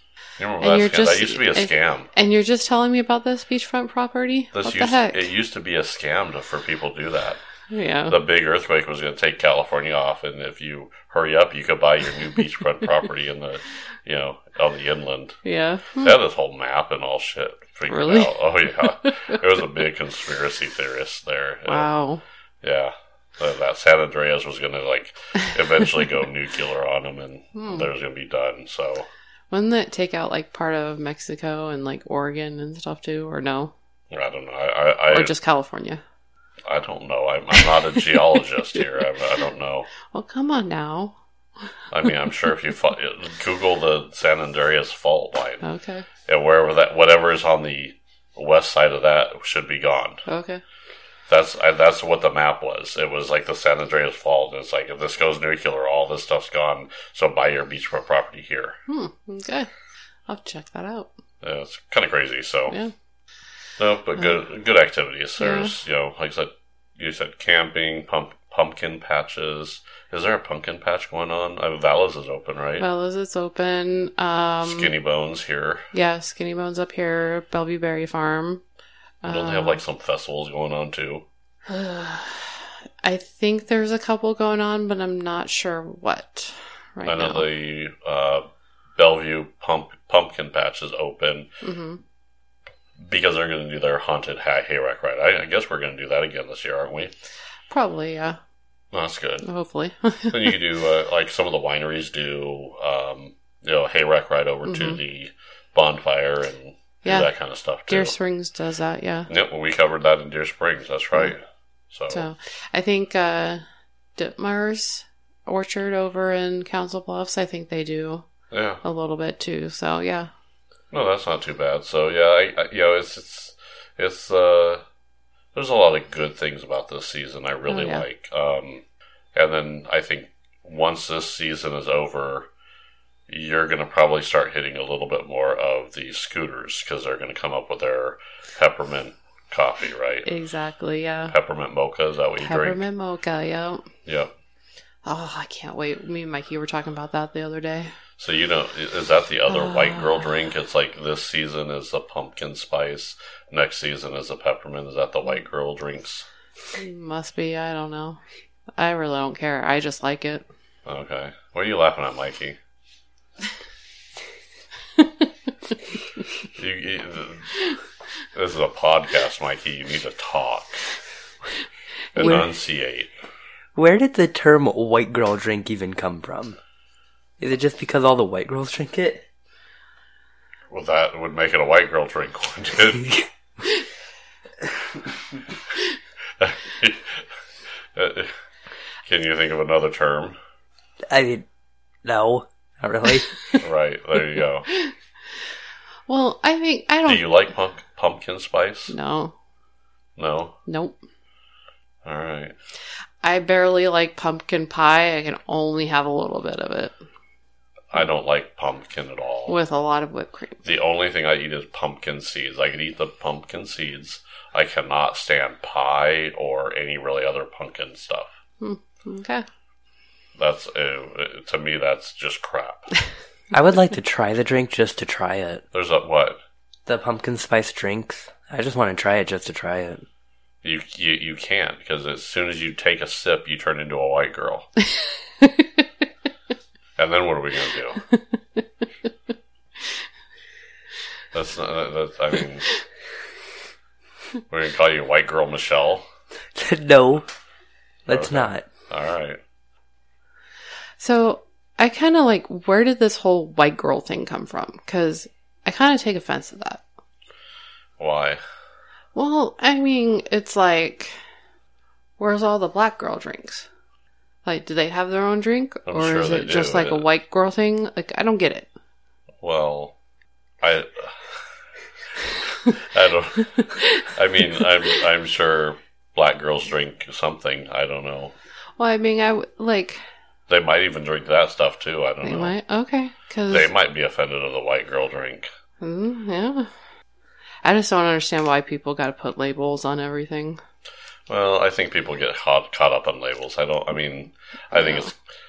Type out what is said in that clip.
You remember And that you're scam? just- that used to be a I- scam. And you're just telling me about this beachfront property? This what used the heck? Oh. it used to be a scam to, for people to do that. Yeah. the big earthquake was going to take California off, and if you hurry up, you could buy your new beachfront property in the, you know, on the inland. yeah. Hmm. They had this whole map and all shit figured Really? out. Oh yeah, there was a big conspiracy theorist there. And, Wow. yeah, that that San Andreas was going to like eventually go nuclear on them, and Hmm. there was going to be done. So Wouldn't that take out like part of Mexico and like Oregon and stuff too, or no, I don't know. I I, I, or just California? I don't know. I'm, I'm not a geologist here. I, I don't know. Well, come on now. I mean, I'm sure if you fo- Google the San Andreas fault line. Okay. and wherever that whatever is on the west side of that should be gone. Okay. That's I, that's what the map was. It was like the San Andreas Fault. It's like if this goes nuclear, all this stuff's gone. So buy your beachfront property here. Hmm. Okay. I'll check that out. Yeah, it's kind of crazy. So Yeah. no, but good good activities. Yeah. There's you know like I said, you said camping, pump, pumpkin patches. Is there a pumpkin patch going on? I mean, Valles is open, right? Well, as it's open, um, Skinny Bones here. Yeah, Skinny Bones up here, Bellevue Berry Farm. Don't they have uh, like some festivals going on too? I think there's a couple going on, but I'm not sure what right I know now. the uh, Bellevue pump, pumpkin patch is open hmm because they're going to do their haunted ha- hayrack ride. I, I guess we're going to do that again this year, aren't we? Probably, yeah. Well, that's good. Hopefully. then you could do uh, like some of the wineries do, um, you know, hayrack ride over to Mhm. the bonfire and Yeah. do that kind of stuff too. Deer Springs does that, yeah. Yep, well, we covered that in Deer Springs. That's right. So, Mm. So I think uh, Ditmars Orchard over in Council Bluffs, I think they do yeah, a little bit too. So yeah, no, that's not too bad. So yeah, I, I, you know, it's it's it's uh, there's a lot of good things about this season. I really Oh, yeah. like. Um, and then I think once this season is over, you're going to probably start hitting a little bit more of the scooters because they're going to come up with their peppermint coffee, right? exactly, yeah. Peppermint mocha is that what you drink? Peppermint mocha, yeah. Yeah. Oh, I can't wait. Me and Mikey were talking about that the other day. So you know, is that the other Ah. white girl drink? It's like this season is the pumpkin spice, next season is the peppermint. Is that the white girl drinks? Must be, I don't know. I really don't care. I just like it. Okay. What are you laughing at, Mikey? you, you, this is a podcast, Mikey. You need to talk, Where- enunciate. Where did the term white girl drink even come from? Is it just because all the white girls drink it? Well, that would make it a white girl drink, wouldn't it? Uh, Can you think of another term? I mean, no, not really. Right there, you go. Well, I think I Do don't you like pump, pumpkin spice? No. No. Nope. All right. I barely like pumpkin pie. I can only have a little bit of it I don't like pumpkin at all. with a lot of whipped cream. The only thing I eat is pumpkin seeds. I could eat the pumpkin seeds. I cannot stand pie or any really other pumpkin stuff. Okay. That's uh, to me. That's just crap. I would like to try the drink just to try it. There's a what The pumpkin spice drinks. I just want to try it just to try it. you you, you can't because as soon as you take a sip, you turn into a white girl. and then what are we gonna do? That's not. That's, I mean, we're gonna call you White Girl Michelle. no, let's Okay. not. All right. So I kind of like where did this whole white girl thing come from? Because I kind of take offense to that. Why? Well, I mean, it's like, where's all the black girl drinks? Like, do they have their own drink, I'm or sure is they it just do, like a yeah. white girl thing? Like, I don't get it. Well, I, I don't. I mean, I'm I'm sure black girls drink something. I don't know. Well, I mean, I w- like They might even drink that stuff too. I don't they know. might okay because They might be offended of the white girl drink. mm, yeah. I just don't understand why people got to put labels on everything. Well, I think people get caught caught up on labels. I don't. I mean, I think it's